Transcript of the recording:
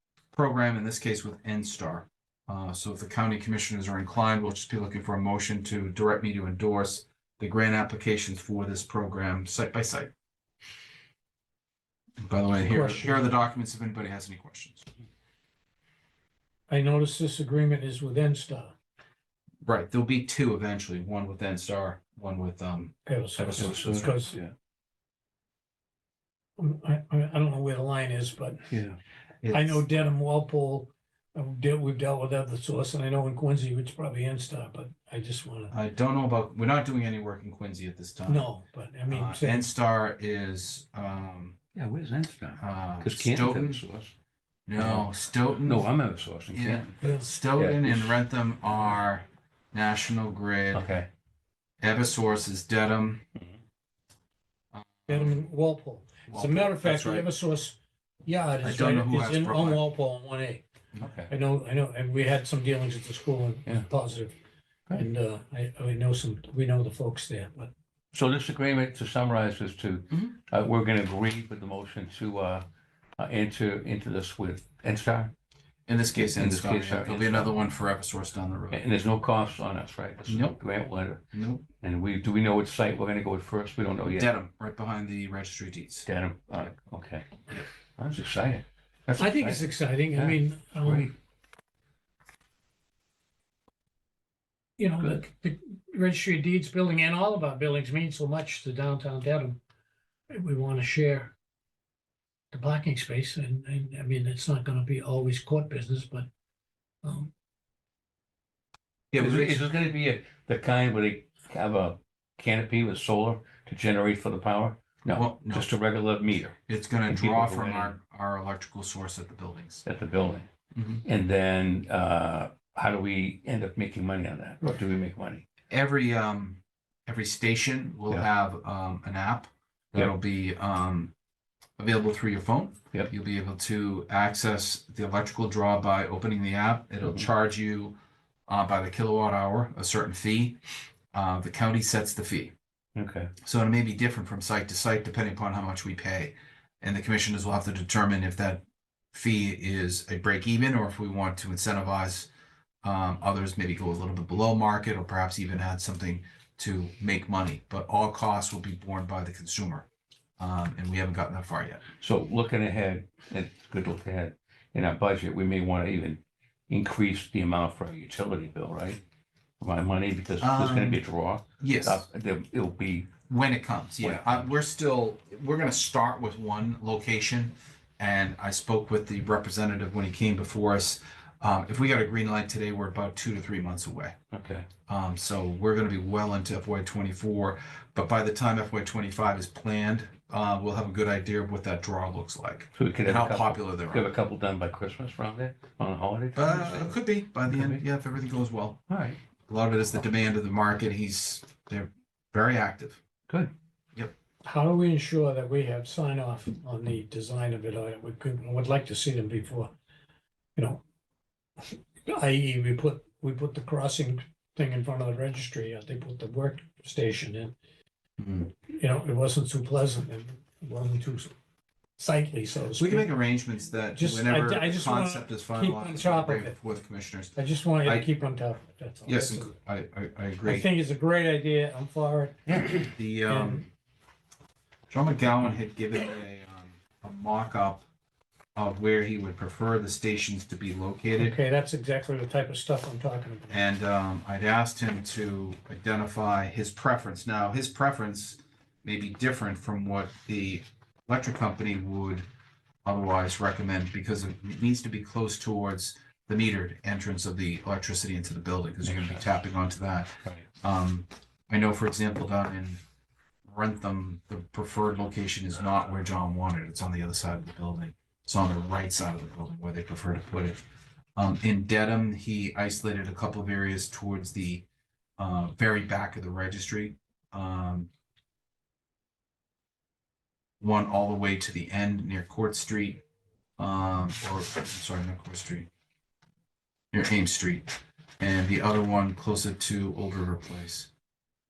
program, in this case with NSTAR. Uh, So if the county commissioners are inclined, we'll just be looking for a motion to direct me to endorse the grant applications for this program site by site. By the way, here, Question. here are the documents if anybody has any questions. I notice this agreement is with Enstar. Right, there'll be two eventually, one with NSTAR, one with, um, Eversource, that's Because um, Yeah, I, I, I don't know where the line is, but yeah. I know it's- Dedham Walpole, I've dealt, we've dealt with other source, and I know in Quincy, it's probably Enstar, but I just wanna, I don't know about, we're not doing any work in Quincy at this time. no, but I mean, Uh, say- NSTAR is, um, Yeah, where's that stuff? uh, Because Canton's Stoughton, Eversource. no, Stoughton. No, I'm Eversource in Yeah. Canton. yeah, Stoughton Yeah. and Rentham are National Grid, Okay. Eversource is Dedham. Dedham and Walpole. As a matter of fact, the Eversource Yard I is don't right, know who is has in, on Brookline. Walpole on one A. Okay. I know, I know, and we had some dealings at the school and Yeah. it's positive. Great. And, uh, I, I know some, we know the folks there, but So this agreement, to summarize this to, Mhm. uh, we're going to agree with the motion to, uh, uh, enter into this with NSTAR? In this case, In this NSTAR, case, yeah. uh, there'll be NSTAR. another one for Eversource down the road. And there's no cost on us, right? This is a Nope. Grant letter. No, And we, do we know which site we're going to go with first? We don't know yet. Dedham, right behind the registry deeds. Dedham. all right, Okay. That's exciting. That's I think it's exciting. exciting. I Yeah. mean, um, Great. you know, the, Good. the registry of deeds building and all of our buildings mean so much to downtown Dedham. We want to share the parking space and, and I mean, it's not going to be always court business, but um, Yeah, Is we- it- is this gonna be a- the kind where they have a canopy with solar to generate for the power? No, Well, no. just a regular meter it's gonna and people draw go from in. our, our electrical source at the buildings. at the building. Mhm. And then, uh, how do we end up making money on that? Or do we make money? Every, um, every station will Yeah. have, um, an app Yeah. that'll be, um, available through your phone. Yep. You'll be able to access the electrical draw by opening the app. It'll Mhm. charge you uh, by the kilowatt hour a certain fee. Uh, the county sets the fee, Okay, so it may be different from site to site depending upon how much we pay, and the commissioners will have to determine if that fee is a break even or if we want to incentivize um, others maybe go a little bit below market or perhaps even add something to make money. But all costs will be borne by the consumer, um, and we haven't gotten that far yet. so looking ahead, it's good to look ahead. In our budget, we may wanna even increase the amount for our utility bill, right? My money, because there's gonna be a draw. Um, Yes. Uh, there- It'll be, When it comes, When yeah. it Uh, we're still, we're gonna start with one location. And I spoke with the representative when he came before us. Um, if we got a green light today, we're about two to three months away. okay, Um, so we're gonna be well into FY twenty-four, but by the time FY twenty-five is planned, uh, we'll have a good idea of what that draw looks like so we could and have how a couple, popular they could have are. a couple done by Christmas around there, on a holiday. But it could be by the Could end, be. yeah, if everything goes well. All right, A lot of it is the demand of the market. He's, they're very active. good. how do we ensure that we have sign off on the design of it? I would, could- would like to see them before, you know. I.e., we put, we put the crossing thing in front of the registry, uh, they put the workstation in. Hmm. You know, it wasn't too pleasant and it wasn't too sightly, so to We can speak. make arrangements that Just- I- whenever I just wanna concept is on finalized, top of bring it. with commissioners. I just want you I- to keep on top of it, that's all. Yes, That's and all. I, I, I I agree. think it's a great idea, I'm for it. The, um, John McGowan had given a, um, a mock-up of where he would prefer the stations to be located. Okay, that's exactly the type of stuff I'm talking about. And, um, I'd asked him to identify his preference. Now, his preference may be different from what the electric company would otherwise recommend because it needs to be close towards the metered entrance of the electricity into the building, because you're gonna be Makes tapping onto that. Right. Um, I know, for example, down in Rentham, the preferred location is not where John wanted. It's on the other side of the building. It's on the right side of the building where they prefer to put it. Um, in Dedham, he isolated a couple of areas towards the, uh, very back of the registry. Um, one all the way to the end near Court Street, um, or, I'm sorry, not Court Street. Near Ames Street and the other one closer to Old River Place.